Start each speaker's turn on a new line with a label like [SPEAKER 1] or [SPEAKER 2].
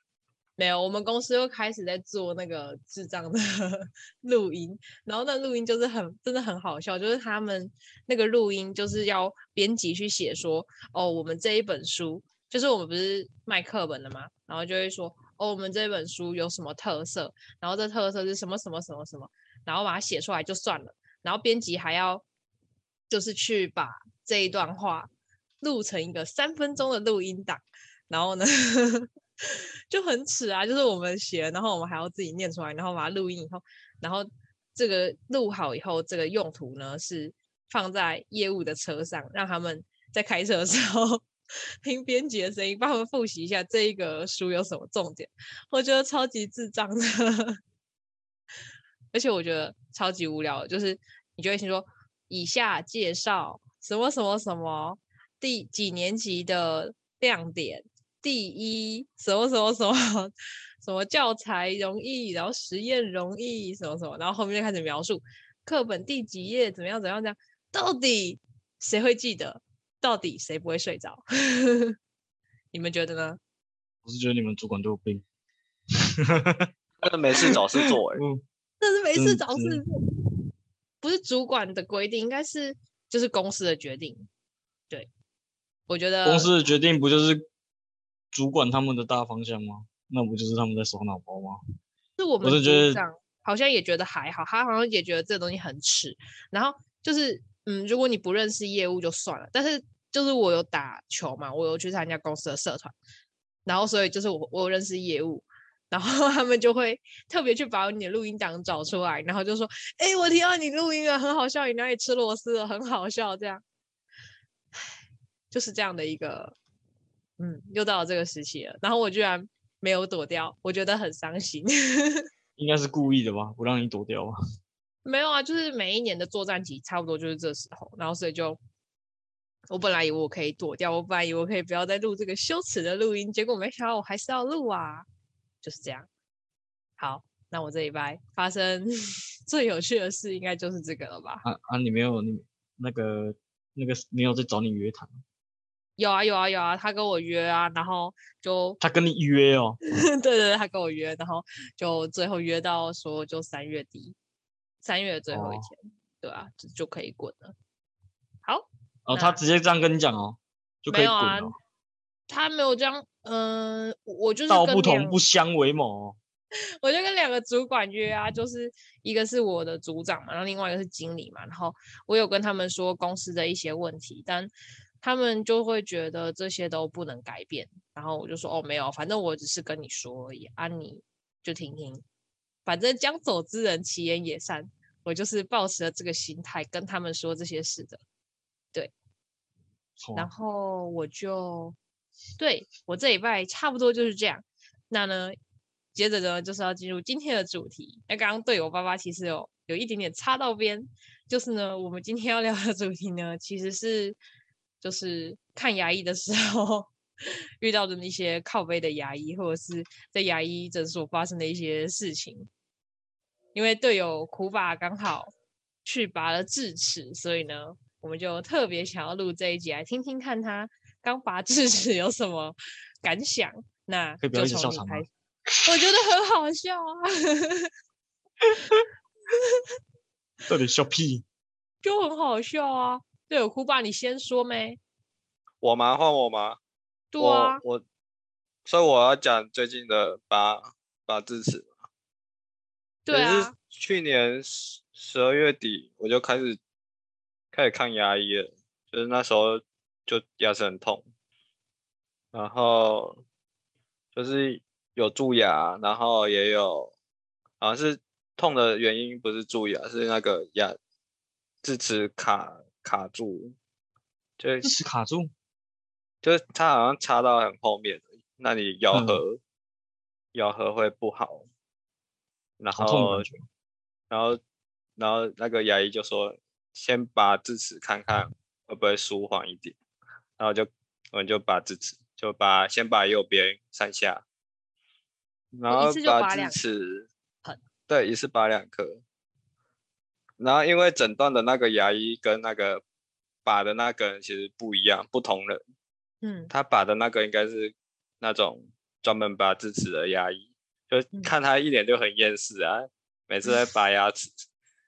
[SPEAKER 1] 没有，我们公司又开始在做那个智障的 录音，然后那录音就是很真的很好笑，就是他们那个录音就是要编辑去写说，哦，我们这一本书就是我们不是卖课本的嘛，然后就会说，哦，我们这本书有什么特色，然后这特色是什么什么什么什么，然后把它写出来就算了，然后编辑还要就是去把这一段话录成一个三分钟的录音档。然后呢， 就很耻啊，就是我们写了，然后我们还要自己念出来，然后把它录音以后，然后这个录好以后，这个用途呢是放在业务的车上，让他们在开车的时候 听编辑的声音，帮他们复习一下这一个书有什么重点。我觉得超级智障的， 而且我觉得超级无聊的，就是你就会先说以下介绍什么什么什么第几年级的亮点，第一什么什么什么 什么教材容易，然后实验容易什么什么，然后后面就开始描述课本第几页怎么样怎么样怎么样，到底谁会记得？到底谁不会睡着？ 你们觉得呢？
[SPEAKER 2] 我是觉得你们主管都有病，
[SPEAKER 3] 那个没事找事做、欸，
[SPEAKER 2] 嗯，
[SPEAKER 1] 这是没事
[SPEAKER 2] 嗯
[SPEAKER 1] 找事做，不是主管的规定，应该是就是公司的决定。对，我觉得
[SPEAKER 2] 公司的决定不就是主管他们的大方向吗？那不就是他们在耍脑包吗？
[SPEAKER 1] 是我们
[SPEAKER 2] 是觉
[SPEAKER 1] 组
[SPEAKER 2] 得
[SPEAKER 1] 长好像也觉得还好，他好像也觉得这个东西很耻。然后就是，嗯，如果你不认识业务就算了，但是就是我有打球嘛，我有去参加公司的社团，然后所以就是我我有认识业务，然后他们就会特别去把你的录音档找出来，然后就说：“哎、我听到你录音了，很好笑，你哪里吃螺丝了，很好笑。”这样，就是这样的一个，嗯，又到了这个时期了。然后我居然没有躲掉，我觉得很伤心。
[SPEAKER 2] 应该是故意的吧？不让你躲掉吧？
[SPEAKER 1] 没有啊，就是每一年的作战期差不多就是这时候，然后所以就我本来以为我可以躲掉，我本来以为我可以不要再录这个羞耻的录音，结果没想到我还是要录啊，就是这样。好，那我这礼拜发生 最有趣的事应该就是这个了吧？
[SPEAKER 2] 啊啊，你没有你那个那个没有在找你约谈，
[SPEAKER 1] 有啊有啊有啊，他跟我约啊，然后就
[SPEAKER 2] 他跟你约哦，
[SPEAKER 1] 对对对，他跟我约，然后就最后约到说就三月底，三月的最后一
[SPEAKER 2] 哦
[SPEAKER 1] 天，对啊，就就可以滚了。
[SPEAKER 2] 哦，他
[SPEAKER 1] 那
[SPEAKER 2] 直接这样跟你讲哦，就
[SPEAKER 1] 啊
[SPEAKER 2] 可
[SPEAKER 1] 没
[SPEAKER 2] 以
[SPEAKER 1] 有
[SPEAKER 2] 滚
[SPEAKER 1] 啊
[SPEAKER 2] 哦，
[SPEAKER 1] 他没有这样，嗯、我我就是
[SPEAKER 2] 道
[SPEAKER 1] 跟
[SPEAKER 2] 不
[SPEAKER 1] 两
[SPEAKER 2] 同不相为谋哦。
[SPEAKER 1] 我就跟两个主管约啊，就是一个是我的组长嘛，然后另外一个是经理嘛。然后我有跟他们说公司的一些问题，但他们就会觉得这些都不能改变。然后我就说哦，没有，反正我只是跟你说而已啊，你就听听，反正将走之人，其言也善。我就是抱持了这个心态跟他们说这些事的。
[SPEAKER 2] 哦
[SPEAKER 1] 然后我就对我这礼拜差不多就是这样。那呢，接着呢就是要进入今天的主题。那刚刚队友爸爸其实有有一点点插到边，就是呢，我们今天要聊的主题呢，其实是就是看牙医的时候 遇到的那些靠背的牙医，或者是在牙医诊所发生的一些事情。因为队友苦爸刚好去拔了智齿，所以呢，我们就特别想要录这一集来听听看他刚拔智齿有什么感想。那
[SPEAKER 2] 可以不
[SPEAKER 1] 就
[SPEAKER 2] 要一直
[SPEAKER 1] 从
[SPEAKER 2] 笑
[SPEAKER 1] 你
[SPEAKER 2] 场
[SPEAKER 1] 开
[SPEAKER 2] 吗
[SPEAKER 1] 始我觉得很好笑啊。
[SPEAKER 2] 到底笑屁？
[SPEAKER 1] 就很好笑啊。对，我哭爸，你先说没？
[SPEAKER 3] 我吗？换我吗？
[SPEAKER 1] 对
[SPEAKER 3] 我
[SPEAKER 1] 啊，
[SPEAKER 3] 我，所以我要讲最近的拔拔智齿。
[SPEAKER 1] 对
[SPEAKER 3] 可是
[SPEAKER 1] 啊，
[SPEAKER 3] 去年十十二月底我就开始开始看牙医了，就是那时候就牙齿很痛，然后就是有蛀牙，然后也有好像是痛的原因不是蛀牙，是那个牙智齿卡卡住， 就
[SPEAKER 2] 智齿卡 住，
[SPEAKER 3] 就是它好像插到很后面，那你咬
[SPEAKER 2] 嗯
[SPEAKER 3] 合、咬合会不好，然
[SPEAKER 2] 好痛的
[SPEAKER 3] 后
[SPEAKER 2] 感觉。
[SPEAKER 3] 然后然后那个牙医就说先拔智齿看看会不会舒缓一点，然后就我们就拔智齿，就拔先拔右边三下，然
[SPEAKER 1] 哦一
[SPEAKER 3] 后
[SPEAKER 1] 次就拔
[SPEAKER 3] 拔
[SPEAKER 1] 两颗
[SPEAKER 3] 智齿
[SPEAKER 1] 很，
[SPEAKER 3] 对，一次拔两颗。然后因为诊断的那个牙医跟那个拔的那个人其实不一样，不同人。
[SPEAKER 1] 嗯，
[SPEAKER 3] 他拔的那个应该是那种专门拔智齿的牙医，就
[SPEAKER 1] 嗯
[SPEAKER 3] 看他一脸就很厌世啊，每次在拔牙齿，